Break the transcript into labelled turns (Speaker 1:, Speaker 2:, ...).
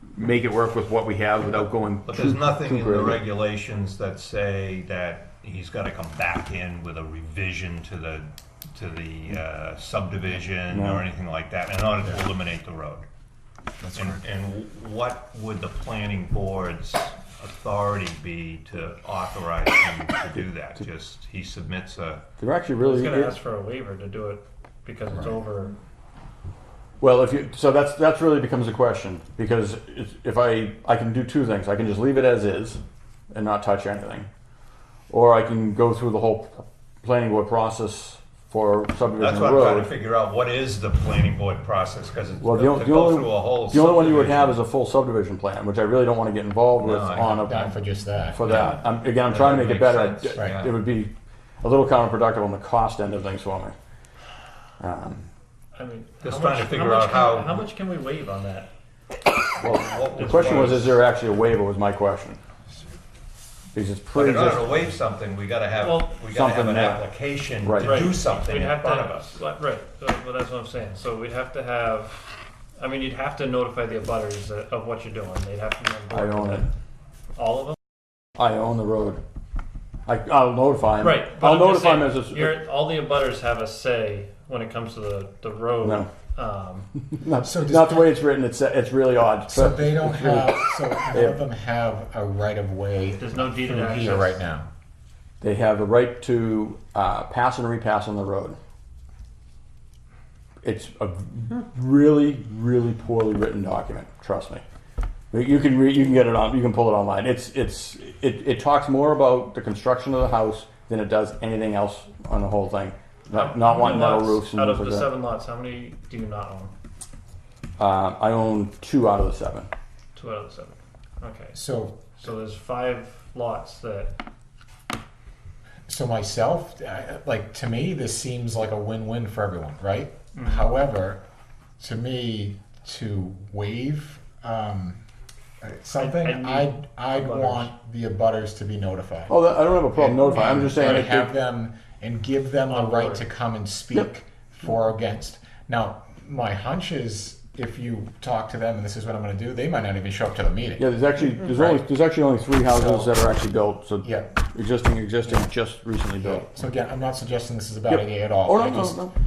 Speaker 1: make it work with what we have without going.
Speaker 2: But there's
Speaker 1: too-
Speaker 2: nothing
Speaker 1: too
Speaker 2: in the
Speaker 1: great.
Speaker 2: regulations that say that he's gotta come back in with a revision to the, to the uh, subdivision
Speaker 1: No.
Speaker 2: or anything like that in order to eliminate the road. And, and what would the planning board's authority be to authorize him to do that? Just, he submits a,
Speaker 1: They're actually
Speaker 3: I was
Speaker 1: really.
Speaker 3: gonna ask for a waiver to do it because it's over.
Speaker 1: Well, if you so that's that's really becomes a question because it's- if I I can do two things, I can just leave it as is and not touch anything, or I can go through the whole planning board process for subdivision
Speaker 2: that's what I'm
Speaker 1: road.
Speaker 2: trying to figure out, what is the planning board process? Cause it's,
Speaker 1: Well,
Speaker 2: to
Speaker 1: the,
Speaker 2: go
Speaker 1: on- the only
Speaker 2: through a whole.
Speaker 1: the only one you would have is
Speaker 2: subdivision.
Speaker 1: a full subdivision plan, which I really don't want to get involved with
Speaker 2: No, I-
Speaker 1: on a
Speaker 4: Not for just that.
Speaker 1: for that. I'm, again, I'm
Speaker 2: That
Speaker 1: trying to make
Speaker 2: doesn't
Speaker 1: it
Speaker 2: make
Speaker 1: better.
Speaker 2: sense,
Speaker 1: It-
Speaker 2: right.
Speaker 1: It would be a little counterproductive on the cost end of things for me. Um,
Speaker 3: I mean,
Speaker 2: Just
Speaker 3: how
Speaker 2: trying
Speaker 3: much,
Speaker 2: to figure
Speaker 3: much
Speaker 2: out
Speaker 3: can,
Speaker 2: how-
Speaker 3: how much can we waive on that?
Speaker 2: What
Speaker 1: The question was,
Speaker 2: what-
Speaker 1: is there actually a waiver? Was my question. Because it's
Speaker 2: But
Speaker 1: pretty.
Speaker 2: in order to waive something, we gotta have,
Speaker 3: Well-
Speaker 2: we gotta have
Speaker 1: Something
Speaker 2: an
Speaker 1: there.
Speaker 2: application
Speaker 1: Right.
Speaker 2: to
Speaker 3: Right.
Speaker 2: do something
Speaker 3: We'd
Speaker 2: in
Speaker 3: have
Speaker 2: front
Speaker 3: to-
Speaker 2: of us.
Speaker 3: Right, right. So- well, that's what I'm saying. So we'd have to have. I mean, you'd have to notify the abutters that- of what you're doing. They'd have to. Be on
Speaker 1: I
Speaker 3: board
Speaker 1: own
Speaker 3: with
Speaker 1: it.
Speaker 3: All of them.
Speaker 1: I own the road. I, I'll notify him.
Speaker 3: Right. but
Speaker 1: I'll
Speaker 3: I'm just
Speaker 1: notify him as
Speaker 3: saying,
Speaker 1: it's.
Speaker 3: you're- all the abutters have a say when it comes to the the road.
Speaker 1: No.
Speaker 3: Um,
Speaker 1: Not,
Speaker 4: So does-
Speaker 1: not the way it's written. It's it's really odd.
Speaker 4: So
Speaker 1: but-
Speaker 4: they don't have, so none of them have a right of way
Speaker 3: there's no deed of
Speaker 4: through
Speaker 3: access
Speaker 4: here right now.
Speaker 1: They have a right to uh, pass and repass on the road. It's a really, really poorly written document. Trust me. But You can re- you can get it on you can pull it online. It's it's it, it talks more about the construction of the house than it does anything else on the whole thing. Not, not
Speaker 3: How
Speaker 1: wanting
Speaker 3: many
Speaker 1: metal
Speaker 3: lots
Speaker 1: roofs and
Speaker 3: Out of
Speaker 1: things
Speaker 3: the
Speaker 1: like that.
Speaker 3: seven lots, how many do you not own?
Speaker 1: Uh, I own two out of the seven.
Speaker 3: Two out of the seven. Okay.
Speaker 4: So,
Speaker 3: So there's five lots that
Speaker 4: so myself, I- like, to me, this seems like a win-win for everyone, right?
Speaker 3: Mm-hmm.
Speaker 4: However, to me, to waive, um, something,
Speaker 3: I'd need
Speaker 4: I'd, I'd
Speaker 3: abutters.
Speaker 4: want the abutters to be notified.
Speaker 1: Oh, that, I don't have a problem notifying. I'm just saying
Speaker 4: And
Speaker 1: it,
Speaker 4: have
Speaker 1: it,
Speaker 4: them and give them a
Speaker 3: On
Speaker 4: right
Speaker 3: board.
Speaker 4: to come and speak for or against. Now, my hunch is if you talk to them and this is what I'm going to do, they might not even show up to the meeting.
Speaker 1: yeah. There's actually there's
Speaker 4: Mm-hmm. Right.
Speaker 1: only there's actually only three houses
Speaker 4: So-
Speaker 1: that are actually built. So
Speaker 4: Yeah.
Speaker 1: existing, existing, just recently built.
Speaker 4: So again, I'm not suggesting this is a bad
Speaker 1: Yep.
Speaker 4: idea at all.
Speaker 1: Oh no,
Speaker 4: I
Speaker 1: no,
Speaker 4: just-
Speaker 1: no. Um,